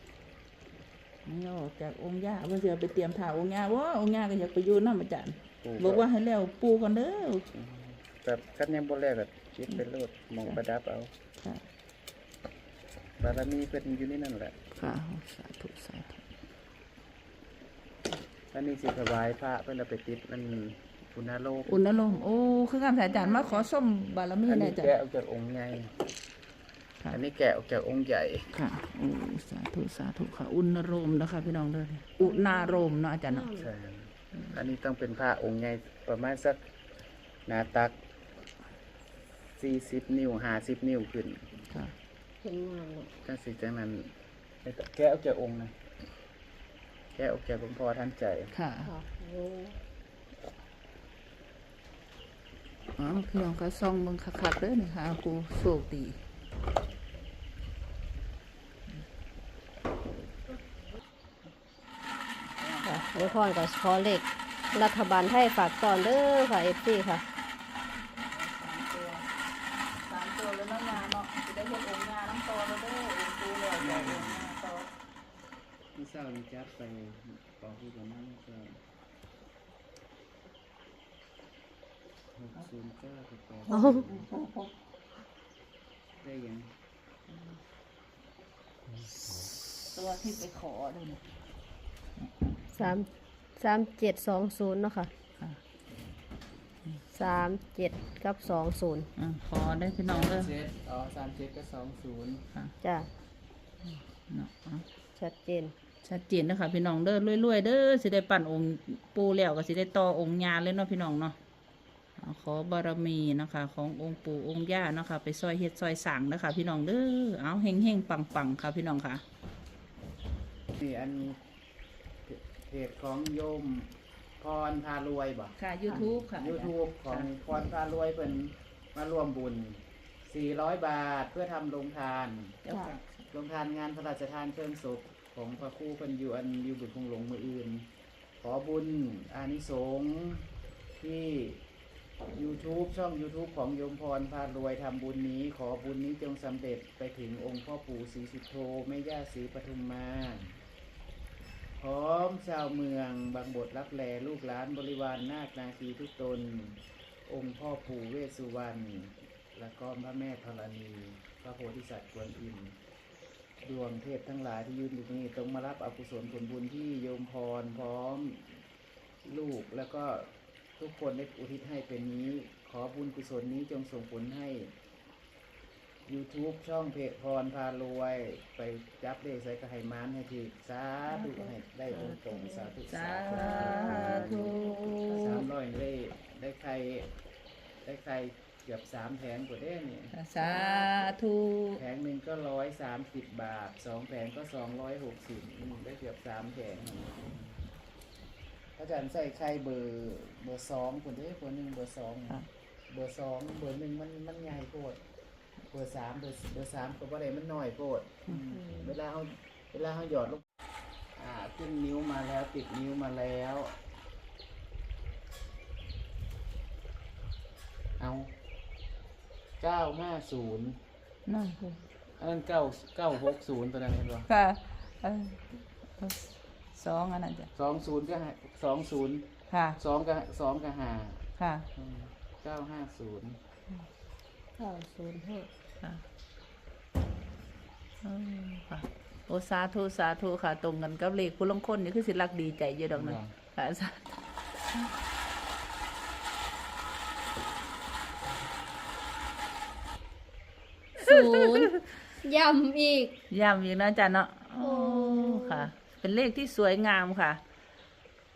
นี่ออกจากองค์ย่าเพื่อจะไปเตรียมถ่าองค์ย่าว่าองค์ย่าก็อยากไปอยู่น้ำอาจารย์บอกว่าให้แล้วปูกันเด้อแบบคัดยังบ่แรกก็คิดเป็นโลดหมองประดับเอาค่ะบารมีเป็นอยู่ในนั่นแหละ ค่ะสาธุสาธุอันนี้สิถวายพระเพิ่นเอาไปติดมันอุณาโลกอุณลมโอ้คือการถ่ายอาจารย์มาขอส้มบารมีอันนะนี้อาจารแกะย์ออกจากองค์ใหญ่ค่ะ อันนี้แกะออกจากองค์ใหญ่ ค่ะโอ้สาธุสาธุค่ะ อุณโรมนะคะพี่น้องเด้ออุณาโรมเนาะอาจารย์เนาะใช่อันนี้ต้องเป็นพระองค์ใหญ่ประมาณสักหนาตักสี่สิบนิ้วห้าสิบนิ้วขึ้นค่ะเห็นงานเนาะจังสิจังนั้นแกะออกจากองค์นะแกะออกจากหลวงพ่อท่านใจ ค่ะค่ะโอ้อ๋อพี่น้องก็ส่องเบิ่งคักๆเด้อนี่ค่ะกูโชคดี ค่ะหล วงพ่อก็ขอเลขรัฐบาลไทยฝากตอนเด้อค่ะเอฟซีค่ะสามตัวแล้วเนาะยาเนาะจะได้เห็นองค์ยาน้ำตอแล้วเด้อองค์ปูแล้วจะองค์ยาตอที่เร้านี่จัดไปปอกที่ประมาณก็หกศูนย์เก้ากับแปดเอาได้ยังตัวที่ไปขอเลยนะ สามสามเจ็ดสองศูนย์เนาะค่ะค่ะ สามเจ็ดกับสองศูนย์อะขอได้พี่น้องเด้อเจ็ดอ๋อสามเจ็ดก็สองศูนย์จ้าเนาะอะชัดเจน ชัดเจนนะคะพี่น้องเด้อรวยๆเด้อสิได้ปั่นองค์ปูแล้วก็สิได้ต่อองค์ยาเลยเนาะพี่น้องเนาะอะขอบารมีนะคะ ขององค์ปู่องค์ย่าเนาะคะ ไปซอยเฮ็ดซอยสั่งนะคะพี่น้องเด้อเอาเฮงเฮงๆปังปังๆค่ะพี่น้องค่ะ นี่อัน เพจของโยมพรพารวยบ่ค่ะ YouTube ค่ะ ยูทูบของพรพารวยเป็นมาร่วมบุญ 400 บาทเพื่อทำโรงทาน เจ้าค่ะ โรงทานงานพระราชทานเพลิงศพของพระครู่เป็นอยู่อันอยู่บุญคงหลงมืออื่น ขอบุญอานิสงส์ที่ YouTube ช่อง YouTube ของโยมพรพารวยทำบุญนี้ ขอบุญนี้จงสำเร็จไปถึงองค์พ่อปู่ศรีสุโธแม่ย่าศรีปทุมมา พร้อมชาวเมืองบางบทรับแลลูกหลานบริวารนาคนาคีทุกตน องค์พ่อปู่เวสสุวรรณและก็พระแม่ธรณี พระโพธิสัตว์กวนอิมดวงเทพทั้งหลายที่ยืนอยู่ตรงนี้ต้องมารับอกุศลผลบุญที่โยมพรพร้อมลูกแล้วก็ทุกคนได้อุทิศให้เป็นนี้ ขอบุญกุศลนี้จงส่งผลให้ YouTube ช่องเพจพรพารวย ไปจับเลขใส่กระไหมานให้ทีสาธุให้ได้องค์ตรงสาธุสาธุสามร้อยได้ได้ใคร ได้ใครเกือบสามแผงกว่าได้เนี่ย สาธุแผงหนึ่งก็ร้อยสามสิบบาทสองแผงก็สองร้อยหกสิบได้เกือบสามแผงอาจารย์ใส่ไข่เบอร์เบอร์สองคนได้คนหนึ่งเบอร์สองค่ะเบอร์สองเบอร์หนึ่งมันมันใหญ่โพด เบอร์สามเบอร์เบอร์สามก็บ่ได้มันน้อยโพดเวลาเขาเวลาเขาหยอดลูกอ่าขึ้นนิ้วมาแล้วติดนิ้วมาแล้ว เอาเก้าห้าศูนย์นั่นคืออันนั้นเก้าเก้าหกศูนย์ตัวนั้นเห็นป่ะค่ะเออเออสองอันนั้นจ้ะสองศูนย์ก็สองศูนย์ค่ะ สองก็สองก็หาค่ะ เก้าห้าศูนย์เก้าศูนย์ห้าค่ะเออค่ะโอสาธุสาธุค่ะ ตรงกันกับเลขผู้ลงคนนี่คือสิรักดีใจเยอะดอกนะค่ะสาธุศูนย์ย้ำอีกย้ำอีกนะอาจารย์เนาะโอ้ค่ะ เป็นเลขที่สวยงามค่ะ